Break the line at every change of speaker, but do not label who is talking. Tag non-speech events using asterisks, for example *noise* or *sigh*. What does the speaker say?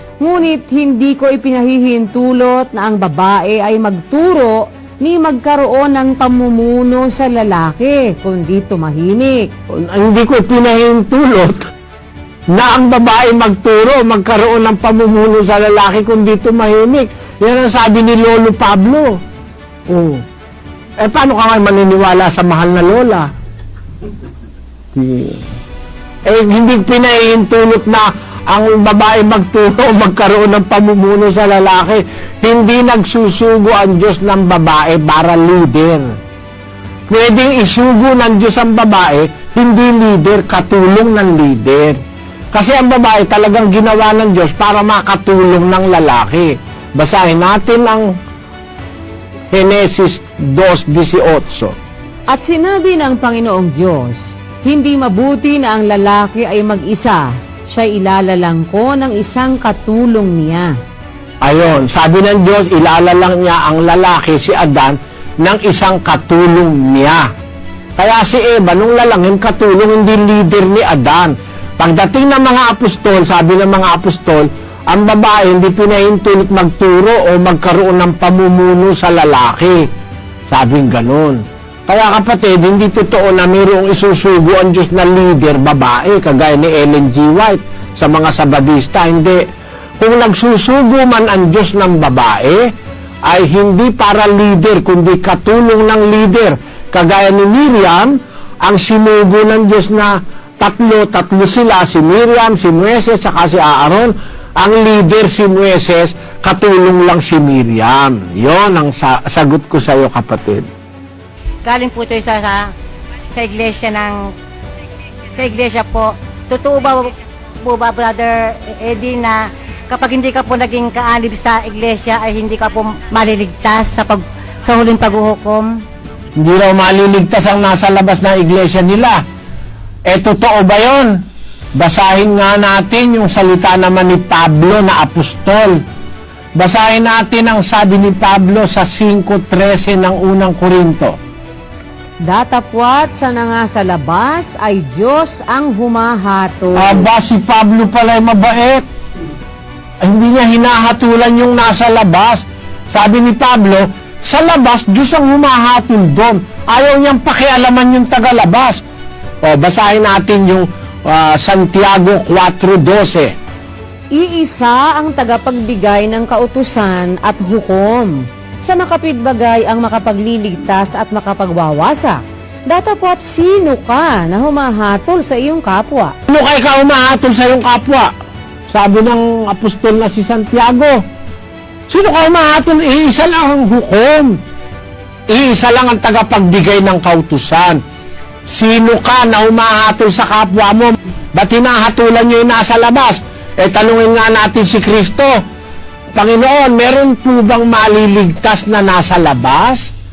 Ngunit hindi ko ipinahihintulot na ang babae ay magturo ni magkaroon ng pamumuno sa lalaki, kundi tumahimik.
Hindi ko pinahintulot na ang babae magturo, magkaroon ng pamumuno sa lalaki kundi tumahimik. Yan ang sabi ni Lolo Pablo. Oh. Eh, paano ka nga maniniwala sa mahal na lola? Di- Eh, hindi pinahihintulot na ang babae magturo, *laughs* magkaroon ng pamumuno sa lalaki. Hindi nagsusugo ang Diyos ng babae para leader. Pwedeng isugo ng Diyos ang babae, hindi leader, katulong ng leader. Kasi ang babae talagang ginawa ng Diyos para makatulong ng lalaki. Basahin natin ang Genesis 2.18.
At sinabi ng Panginoong Diyos, hindi mabuti na ang lalaki ay mag-isa, siya ilalalang ko ng isang katulong niya.
Ayon, sabi ng Diyos, ilalalang niya ang lalaki, si Adan, ng isang katulong niya. Kaya si Eva, nung lalangin, katulong, hindi leader ni Adan. Pagdating ng mga apostol, sabi ng mga apostol, ang babae hindi pinahintulot magturo o magkaroon ng pamumuno sa lalaki. Sabing ganun. Kaya kapatid, hindi totoo na mayroong isusugo ang Diyos na leader babae, kagaya ni Ellen G. White sa mga Sabadista. Hindi. Kung nagsusugo man ang Diyos ng babae, ay hindi para leader, kundi katulong ng leader. Kagaya ni Miriam, ang sinugo ng Diyos na tatlo, tatlo sila, si Miriam, si Moises, saka si Aaron. Ang leader si Moises, katulong lang si Miriam. Yon ang sa- sagot ko sa iyo, kapatid.
Galing po ito sa, sa, sa iglesia ng, sa iglesia po. Totoo ba po ba, Brother Eddie, na kapag hindi ka po naging kaalib sa iglesia ay hindi ka po maliligtas sa, pag, sa huling paghuhukom?
Hindi raw maliligtas ang nasa labas ng iglesia nila. Eh, totoo ba yon? Basahin nga natin yung salita naman ni Pablo na apostol. Basahin natin ang sabi ni Pablo sa 5.13 ng unang Korinto.
Datapwat sa nga sa labas ay Diyos ang humahato.
Aba, si Pablo pala ay mabait. Ay, hindi niya hinahatulan yung nasa labas. Sabi ni Pablo, sa labas, Diyos ang humahatol doon. Ayaw niyang pakialaman yung tagalabas. O, basahin natin yung ah, Santiago 4.12.
Iisa ang tagapagbigay ng kautusan at hukom. Sa makapitbagay ang makapagliligtas at makapagwawasak. Datapwat sino ka na humahatol sa iyong kapwa?
Ano kay ka humahatol sa iyong kapwa? Sabi ng apostol na si Santiago. Sino ka humahatol? Iisa lang ang hukom. Iisa lang ang tagapagbigay ng kautusan. Sino ka na humahatol sa kapwa mo? Ba't hinahatulan niyo yung nasa labas? Eh, tanungin nga natin si Kristo. Panginoon, meron po bang maliligtas na nasa labas?